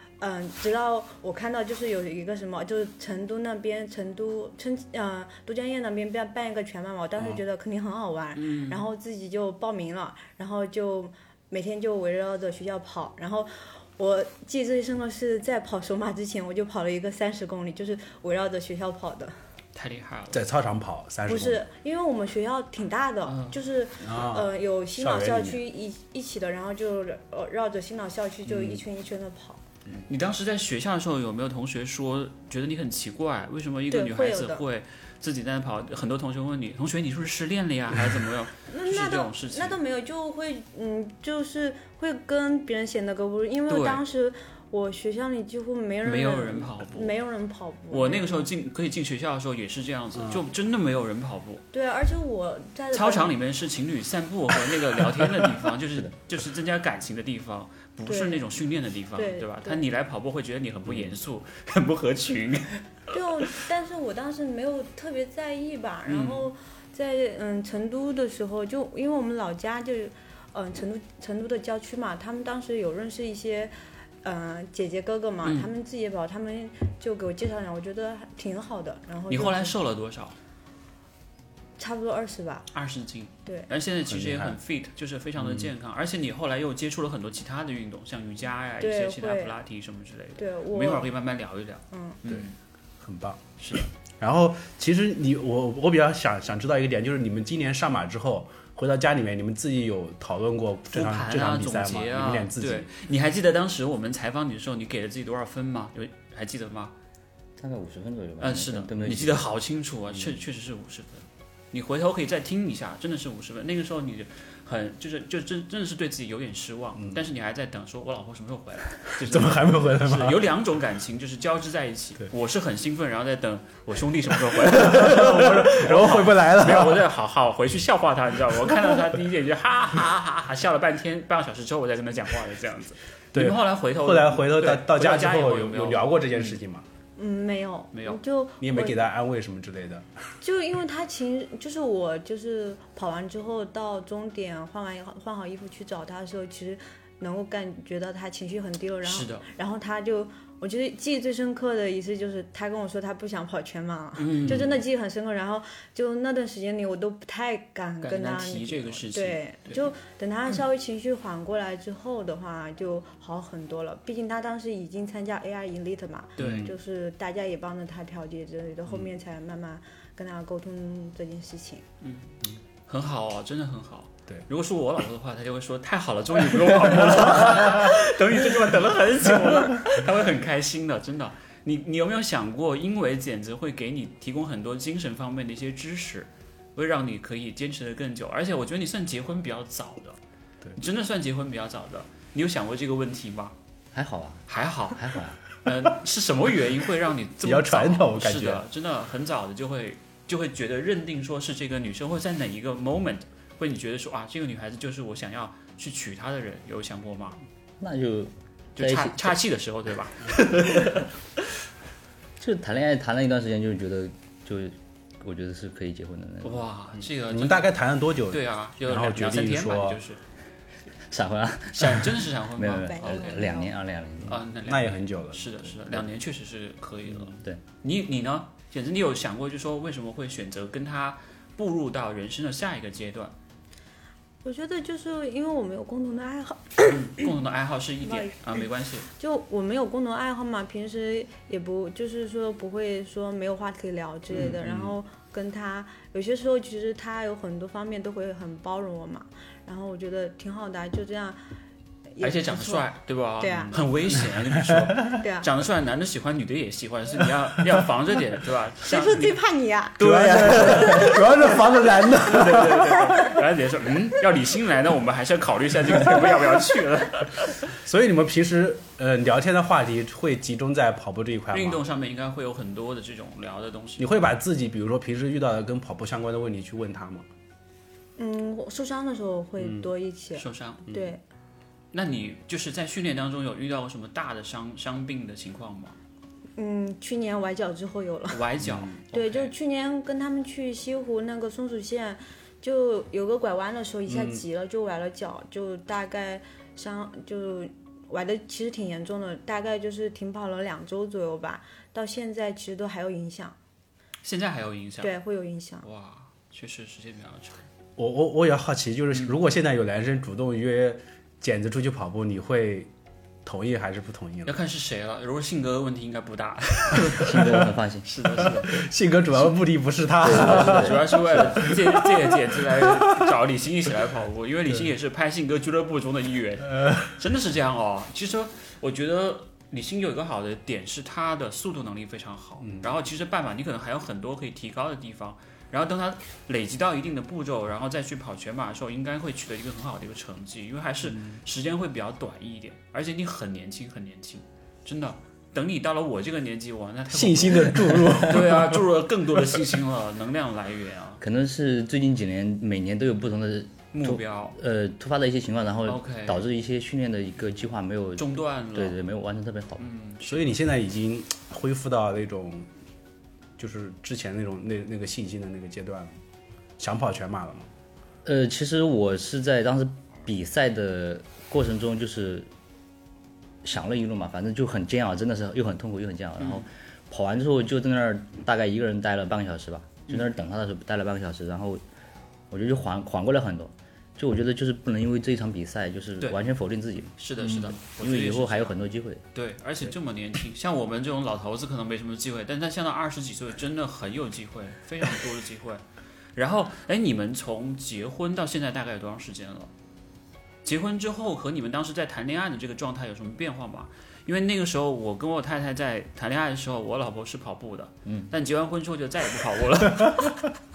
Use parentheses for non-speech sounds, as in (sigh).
嗯，直到我看到就是有一个什么，就是成都那边，成都春呃都江堰那边办办一个全马嘛，我当时觉得肯定很好玩，嗯然后自己就报名了，然后就每天就围绕着学校跑，然后我记忆最深的是在跑首马之前，我就跑了一个三十公里，就是围绕着学校跑的，太厉害了。在操场跑三十。不是因为我们学校挺大的，就是啊，呃有新老校校园里区一一起的，然后就呃绕着新老校区嗯就一圈一圈的跑。你当时在学校的时候有没有同学说觉得你很奇怪？为什么一个对女孩子会有的会自己在那跑？很多同学问你，同学你是不是失恋了呀，还是怎 (laughs) 么样？那是那这倒种事情那倒没有，就会嗯，就是会跟别人显得格不入，因对为当时我学校里几乎没人没有人跑步。没有人跑步。我那个时候进可以进学校的时候也是这样嗯子，就真的没有人跑步。对，而且我在操场里面是情侣散步和那个聊天的地方， (laughs) 就是就是增加感情的地方，不是对那种训练的地方，对对嗯吧？对他你来跑步会觉得你很不严肃，很不合群。就，但是我当时没有特别在意吧。然后在嗯成都的时候，就因为我们老家就是嗯成都成都的郊区嘛，他们当时有认识一些。嗯，姐姐哥哥嘛，嗯他们自己也跑，他们就给我介绍一下，我觉得还挺好的。然后你就后来是瘦了多少？差不多二十吧，二十斤。对，但现在其实也很很 fit，就是非常的健康，而且你后来又接触了很多其他的运动，像瑜伽呀、一对些其他会普拉提什么之类的。对我我们一会儿可以慢慢聊一聊。很棒。是的，然后其实你我我比较想想知道一个点，就是你们今年上马之后回到家里面，你们自己有讨论过这复场、盘这啊，场比总赛吗？结你们啊俩，自己对，你还记得当时我们采访你的时候，你给了自己多少分吗？有还记得吗？大概五十分左右吧。嗯，是的，对不对？你记得好清楚啊，嗯确确实是五十分。你回头可以再听一下，真的是五十分。那个时候你很就是就真真的是对自己有点失望，但是你还在等，说我老婆什么时候回来？就 (laughs) 是嗯怎么还没有回来是吗？有两种感情就是交织在一起对。我是很兴奋，然后在等我兄弟什么时候回来。 (laughs) 然后回不来了。没有，我在好好回去笑话他，你知道吗？我看到他第一眼就哈哈哈哈笑了半天，半个小时之后我再跟他讲话的这样子。对你们后来回 (laughs) 头，后来回头到对到回家之以后有没有聊过这件事情吗？嗯，没有，没有就你也没我给他安慰什么之类的。就因为他情，就是我就是跑完之后到终点换完换好衣服去找他的时候，其实能够感觉到他情绪很低落，然后是的，然后他就。我觉得记忆最深刻的一次就是他跟我说他不想跑全马了，嗯就真的记忆很深刻。然后就那段时间里，我都不太敢敢跟跟他他提这个事情对，对就等他稍微情绪缓过来之后的话，就好很多了。毕竟他当时已经参加 AI Elite 嘛，嗯对。就是大家也帮着他调节之类的，嗯后面才慢慢跟他沟通这件事情。很好啊，真的很好。对，如果是我老婆的话，她就会说太好了，终于不用跑步了， (laughs) 等你这句话等了很久了，她会很开心的，真的。你你有没有想过，因为简直会给你提供很多精神方面的一些知识，会让你可以坚持的更久，而且我觉得你算结婚比较早的，对你真的算结婚比较早的。你有想过这个问题吗？还好啊，还好，还好啊。呃，是什么原因会让你这比较么早传统我感是觉的，真的很早的就会就会觉得认定说是这个女生，或者在哪一个 moment，会你觉得说啊，这个女孩子就是我想要去娶她的人，有想过吗？那就就在一岔起岔气的时候，对吧？就谈恋爱谈了一段时间，就觉得就我觉得是可以结婚的那种，哇，这个你们大概谈了多久？对啊，就然后两决两三定天吧，说就是闪婚啊？闪，真的 (laughs) 是闪婚没有吗没有，哦呃两年啊两 (laughs) 年。啊，那两那也年很久了。是的，是的，两年确实是可以嗯了。对，你你呢？简直你有想过，就说为什么会选择跟他步入到人生的下一个阶段？我觉得就是因为我们有共同的爱好， (coughs) 共同的爱好是一不好意点啊，没关系，就我们有共同爱好嘛，平时也不就是说不会说没有话题聊之类嗯的，然后跟他有些时候其实他有很多方面都会很包容我嘛，然后我觉得挺好的啊，就这样，也而且长得不错，帅，对吧？对啊很危险，跟你说，对啊，长得帅，男的喜欢，女的也喜欢，是你要你要防着点，对 (laughs) 吧？谁像说你自己怕你呀、 (laughs) 主要是主要是防着男的。 (laughs) 然后别说，嗯，要李欣来呢，我们还是要考虑一下这个节目要不要去了。所以你们平时呃聊天的话题会集中在跑步这一块吗？运动上面应该会有很多的这种聊的东西。你会把自己比如说平时遇到的跟跑步相关的问题去问他吗？嗯，我受伤的时候会多一起，嗯受伤？对，那你就是在训练当中有遇到过什么大的伤伤病的情况吗？嗯，去年崴脚之后有了。崴脚，对， OK 就去年跟他们去西湖那个松鼠县，就有个拐弯的时候一下急了，就崴了脚，就大概伤就崴的其实挺严重的，大概就是停跑了两周左右吧，到现在其实都还有影响，现在还有影响。对，会有影响。哇，确实时间比较长。我我我也好奇，嗯就是如果现在有男生主动约剪子出去跑步，你会同意还是不同意呢？要看是谁了，如果性格问题应该不大。性格我很放心，是的，(laughs) 是性格主要目的不是他，的，主要是为了借借姐子来找李欣一起来跑步，因为李欣也是拍信鸽俱乐部中的一员，呃真的是这样哦。其实我觉得李欣有一个好的点是她的速度能力非常好，嗯然后其实半马你可能还有很多可以提高的地方。然后等她累积到一定的步骤，然后再去跑全马的时候，应该会取得一个很好的一个成绩，因为还是嗯时间会比较短一点，而且你很年轻，很年轻，真的。等你到了我这个年纪，哇，那太恐怖了 (laughs) 信心的注 (laughs) 入。 (laughs) 对啊，注入了更多的信心了，能量来源啊，可能是最近几年每年都有不同的目标呃突发的一些情况，然后 OK 导致一些训练的一个计划没有哎中断了。嗯对对没有完成特别好。所以你现在已经恢复到那种，就是之前那种那那个信心的那个阶段了，想跑全马了吗？呃，其实我是在当时比赛的过程中，就是想了一路嘛，反正就很煎熬，真的是又很痛苦又很煎熬。然嗯后跑完之后就在那儿大概一个人待了半个小时吧，嗯就在那儿等他的时候待了半个小时，然后我觉得就缓缓过来很多。就我觉得就是不能因为这一场比赛就是对完全否定自己，是的，是的，我嗯因觉为得以也是后还有这样很多机会。对，而且这么年 (laughs) 轻，像我们这种老头子可能没什么机会，但他像到二十几岁，真的很有机会，非常多的机 (laughs) 会。然后，哎，你们从结婚到现在大概有多长时间了？结婚之后和你们当时在谈恋爱的这个状态有什么变化吗？因为那个时候我跟我太太在谈恋爱的时候，我老婆是跑步的，嗯，但结完婚之后就再也不跑步了，